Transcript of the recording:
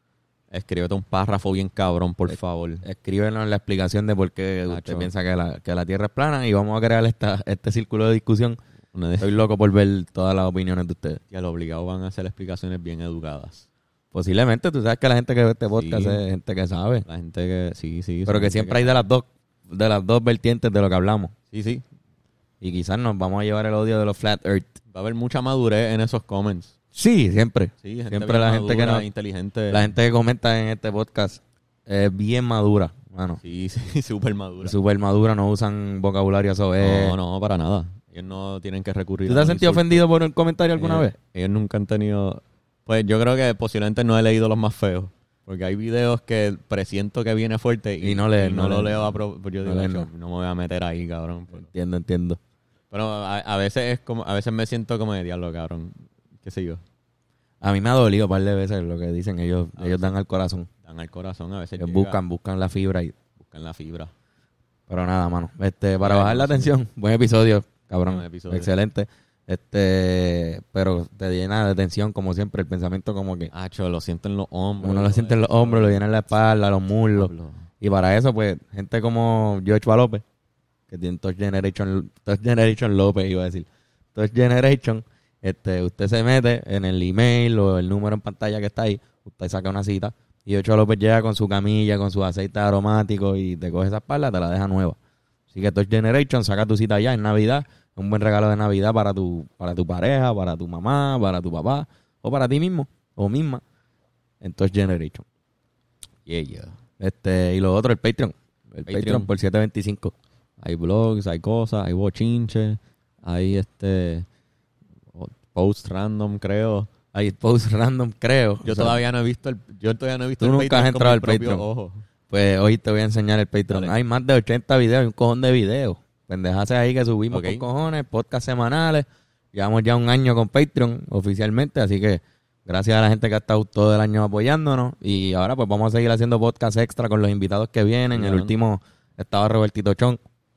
Escríbete un párrafo bien cabrón, por favor. escríbenos la explicación de por qué usted piensa que la, que la Tierra es plana y vamos a crear esta, este círculo de discusión. Estoy loco por ver todas las opiniones de ustedes. y al obligado van a hacer explicaciones bien educadas. Posiblemente, tú sabes que la gente que ve este podcast Sí. es gente que sabe. La gente que sí, sí. Pero que siempre hay de las dos, de las dos vertientes de lo que hablamos. Sí, sí. Y quizás nos vamos a llevar el odio de los Flat Earth. Va a haber mucha madurez en esos comments. Sí, siempre. Sí, gente siempre la gente que no, inteligente. la gente que comenta en este podcast es bien madura, mano. Sí, sí, súper madura. Súper madura, no usan vocabulario soez. No, no, para nada. Ellos no tienen que recurrir ¿Tú te has sentido insulto. ofendido por un comentario alguna Ellos- vez? Ellos nunca han tenido... Pues yo creo que posiblemente no he leído los más feos. Porque hay videos que presiento que viene fuerte y, Y no lees, y no, no lo leo a pro- pues yo digo, lees, "Acho, no". no me voy a meter ahí, cabrón. Entiendo, entiendo. Pero a, a veces es como... A veces me siento como de diablo, cabrón. ¿Qué sé yo? A mí me ha dolido un par de veces lo que dicen. Ellos, A ellos dan al corazón. Dan al corazón, a veces Ellos llega- buscan, buscan la fibra. Y, buscan la fibra. pero nada, mano. Este, para Bueno, bajar la sí. tensión, buen episodio, cabrón. Buen episodio. Excelente. Este, pero te llena de tensión, como siempre, el pensamiento como que Acho, lo siento en los hombros. uno lo siente en los hombros, lo llena en la espalda, los muslos. Y para eso, pues, gente como Joshua López, que tiene Touch Generation, Touch Generation López, iba a decir. Touch Generation, este, usted se mete en el email o el número en pantalla que está ahí, usted saca una cita, y Joshua López llega con su camilla, con su aceite aromático y te coge esa espalda, te la deja nueva. Así que Touch Generation, saca tu cita ya en Navidad, es un buen regalo de Navidad para tu, para tu pareja, para tu mamá, para tu papá, o para ti mismo, o misma, en Touch Generation. Yeah, yeah. Este, y lo otro, el Patreon. El Patreon, Patreon. por 725. Hay blogs, hay cosas, hay bochinches, hay este post random, creo. Hay post random, creo. Yo O sea, todavía no he visto el yo todavía no he visto Tú el nunca has Patreon con entrado al Patreon. ojo. Pues hoy te voy a enseñar el Patreon. Dale. Hay más de 80 videos, hay un cojón de videos. Pendejase ahí que subimos Ok. con cojones, podcast semanales. Llevamos ya un año con Patreon oficialmente, así que gracias a la gente que ha estado todo el año apoyándonos. Y ahora pues vamos a seguir haciendo podcast extra con los invitados que vienen. El último estaba Robertito Chon.